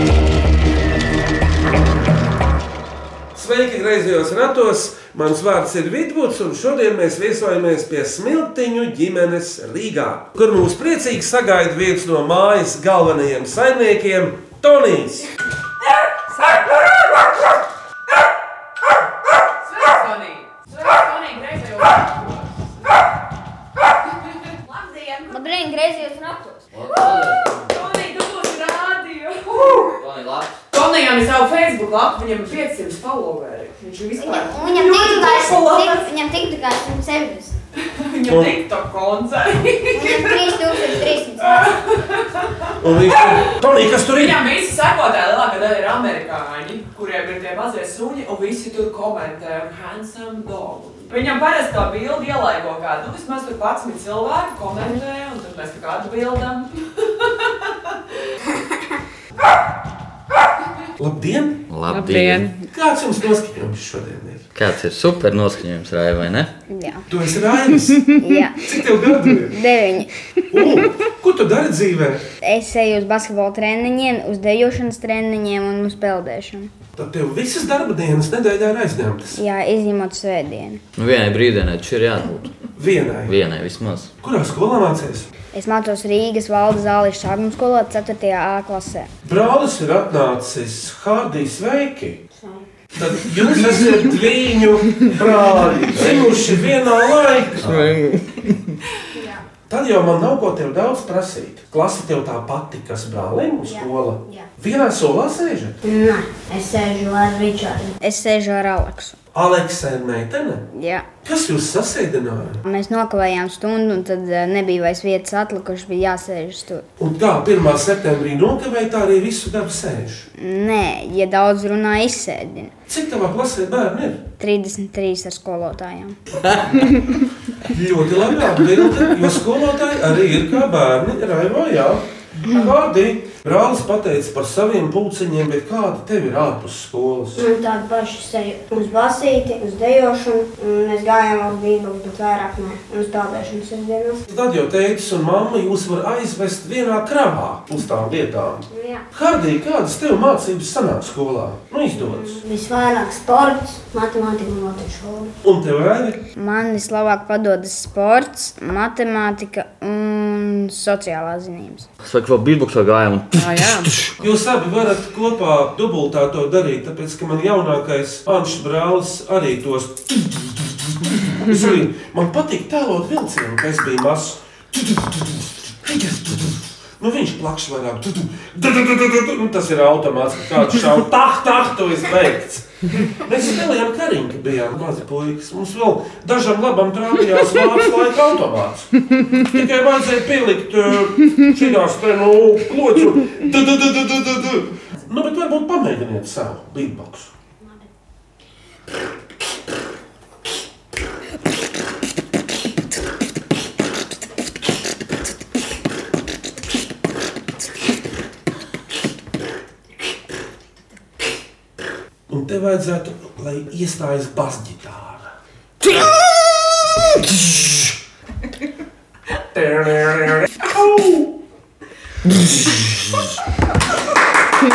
Sveiki, grazījos ratos! Mans vārds ir Vidvuds, un šodien mēs viesojamies pie smiltiņu ģimenes Rīgā, kur mūs priecīgi sagaida viens no mājas galvenajiem saimniekiem - Tonijs. Labdien! Labdien, griezties ratos! Tonija, tu būsi rādio! Labi, Tonijam ir savu Facebook lapu, viņam ir 500 followeri. Viņš ir vispār. Viņam tiktu kā tik- viņam tiktu kā 170. Viņam TikTok koncerti. Viņam 3300. Un viņš ir Tonija, kas tur ir? Viņam visi sekotāji lielākā daļa ir amerikāņi, kuriem ir tie mazie suņi, un visi tur komentē, handsome dog. Viņam parasti tā bilde ielaigo kādu, nu vismaz tur 11 cilvēki komentē, un tad mēs tā kā atbildam. Labdien! Labdien! Kāds jums noskaņojums šodien ir? Kāds ir super noskaņojums, Raiva, vai ne? Jā, Tu esi Rainis! jā. Cik tev gadu ir? 9. U, ko tu dari dzīvē? Es eju uz basketbalu treniņiem, uz dēlošanas treniņiem un uz peldēšanu. Tad tev visas darba dienas nedēļā ir aizņemtas. Jā, izņemot svētdienu. Nu, vienai brīdienai taču ir jābūt. Vienai. Vienai vismaz. Kurā skolā mācījies? Es mācos Rīgas valdes zāles šāpuma skolā 4. A klasē. Brālis ir atnācis Hārdijas veiki. Tad jūs esat viņu brāli, dzimuši vienā laikā. Tad jau man nav ko tev daudz prasīt. Klasa tev tā pati, kas brālim uz skola. Jā. Vienā solā sēžat. Nē, es sēžu ar Ričardu. Es sēžu ar Aleksu. Aleksai ir meitene. Jā. Kas jūs sasēdināja? Mēs nokavējām stundu, un tad eh, nebija vairs vietas atlikušas, bija jāsēž tur. Un tā 1. septembrī nokavēja, tā arī visu gadu sēž. Nē, ja daudz runā, izsēdina. Cik tavā klasē bērni ir? 33 ar skolotājiem. Ļoti labi atbildēji, jo skolotāji arī ir kā bērni. Raivo, jā, kādi brālis pateica par saviem pulciņiem, bet kādi tev ir ārpus skolas? Man tāda paša seja uz basīti, uz dēlošanu, un mēs gājām uz dīvainu, bet vairāk ne. Un uz peldēšanu sestdienās. Tad jau teica, un mamma jūs var aizvest vienā kravā uz tām vietām. Jā. Kādi, kādas tev mācības sanāk skolā? Nu, izdodas. Visvairāk sports, matemātika un latviešu valoda. Un tev arī? Man vislabāk padodas sports, matemātika un sociālā zinības. Es vēl kaut bilbuksā gāju un Jā, jā. Jūs abi varat kopā dubultā to darīt, tāpēc, ka man jaunākais Anšs brālis arī tos Es arī man patīk tēlot vilcienu, kas bija mazs. Nu, viņš plakš vairāk. Tu, tu, da, da, da, da, da, da. Nu, tas ir automāts, kā kāds šauj. Tā, tā, tu esi beigts. Mēs spēlējām kariņu, kad bijām mazi puikas. Mums vēl dažam labam trāpījās vārds laika automāts. Tikai vajadzēja pielikt šīs te nu, no kloķu. Da, da, da, da, da, da, da. Nu, bet varbūt pamēģiniet savu beatboxu. Un te vajadzētu, lai iestājas basģitāra. Au!